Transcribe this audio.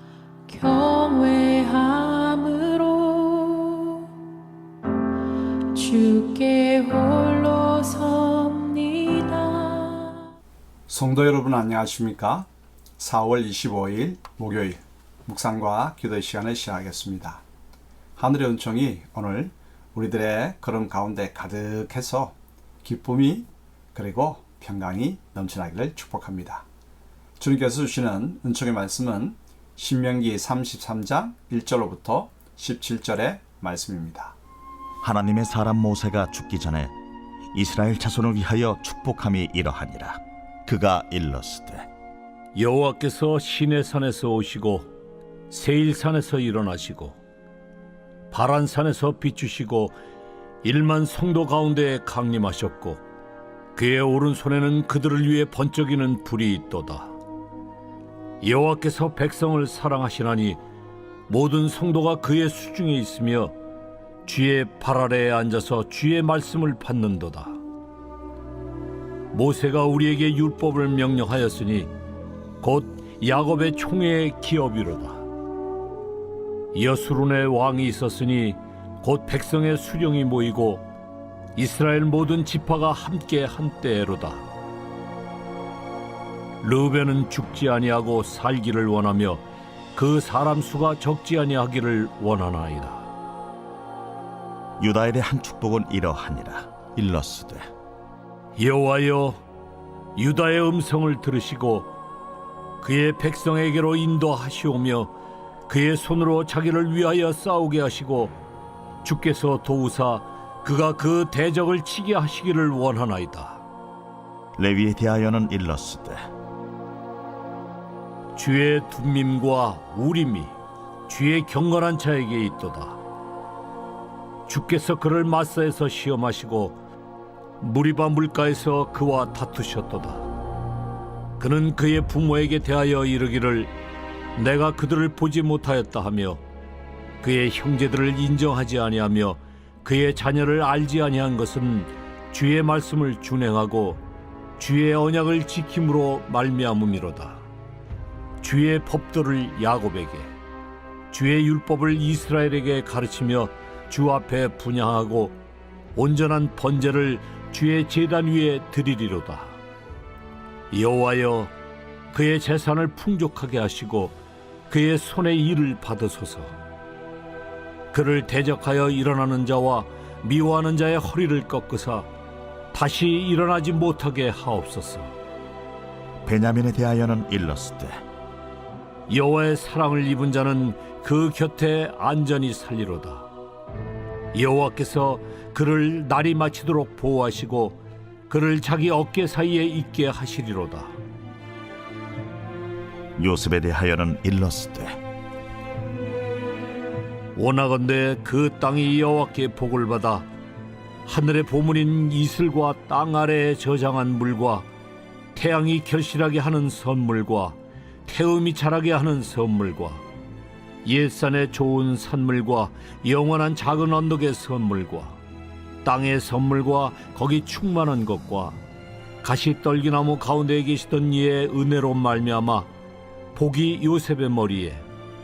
경외함으로 주께 홀로 섭니다. 성도 여러분 안녕하십니까? 4월 25일 목요일 묵상과 기도 시간을 시작하겠습니다. 하늘의 은총이 오늘 우리들의 걸음 가운데 가득해서 기쁨이 그리고 평강이 넘쳐나기를 축복합니다. 주님께서 주시는 은총의 말씀은 신명기 33장 1절로부터 17절의 말씀입니다. 하나님의 사람 모세가 죽기 전에 이스라엘 자손을 위하여 축복함이 이러하니라 그가 일렀으되 여호와께서 시내 산에서 오시고 세일 산에서 일어나시고 바란 산에서 비추시고 일만 성도 가운데 강림하셨고 그의 오른손에는 그들을 위해 번쩍이는 불이 있도다 여호와께서 백성을 사랑하시나니 모든 성도가 그의 수중에 있으며 주의 발 아래에 앉아서 주의 말씀을 받는도다 모세가 우리에게 율법을 명령하였으니 곧 야곱의 총회의 기업이로다. 여수론의 왕이 있었으니 곧 백성의 수령이 모이고 이스라엘 모든 지파가 함께 한때로다. 르벤은 죽지 아니하고 살기를 원하며 그 사람 수가 적지 아니하기를 원하나이다. 유다엘의 한 축복은 이러하니라 일렀으되 여호와여 유다의 음성을 들으시고 그의 백성에게로 인도하시오며 그의 손으로 자기를 위하여 싸우게 하시고 주께서 도우사 그가 그 대적을 치게 하시기를 원하나이다. 레위에 대하여는 일렀으되 주의 둠밈과 우림이 주의 경건한 자에게 있도다. 주께서 그를 마사에서 시험하시고 무리바 물가에서 그와 다투셨도다. 그는 그의 부모에게 대하여 이르기를 내가 그들을 보지 못하였다 하며 그의 형제들을 인정하지 아니하며 그의 자녀를 알지 아니한 것은 주의 말씀을 준행하고 주의 언약을 지킴으로 말미암음이로다. 주의 법도를 야곱에게 주의 율법을 이스라엘에게 가르치며 주 앞에 분양하고 온전한 번제를 주의 제단 위에 드리리로다. 여호와여 그의 재산을 풍족하게 하시고 그의 손의 일을 받으소서. 그를 대적하여 일어나는 자와 미워하는 자의 허리를 꺾으사 다시 일어나지 못하게 하옵소서. 베냐민에 대하여는 일렀으되 여호와의 사랑을 입은 자는 그 곁에 안전히 살리로다. 여호와께서 그를 날이 마치도록 보호하시고 그를 자기 어깨 사이에 있게 하시리로다. 요셉에 대하여는 일렀으되 원하건대 그 땅이 여호와께 복을 받아 하늘의 보물인 이슬과 땅 아래에 저장한 물과 태양이 결실하게 하는 선물과 태음이 자라게 하는 선물과 옛산의 좋은 산물과 영원한 작은 언덕의 선물과 땅의 선물과 거기 충만한 것과 가시떨기나무 가운데에 계시던 이의 은혜로 말미암아 복이 요셉의 머리에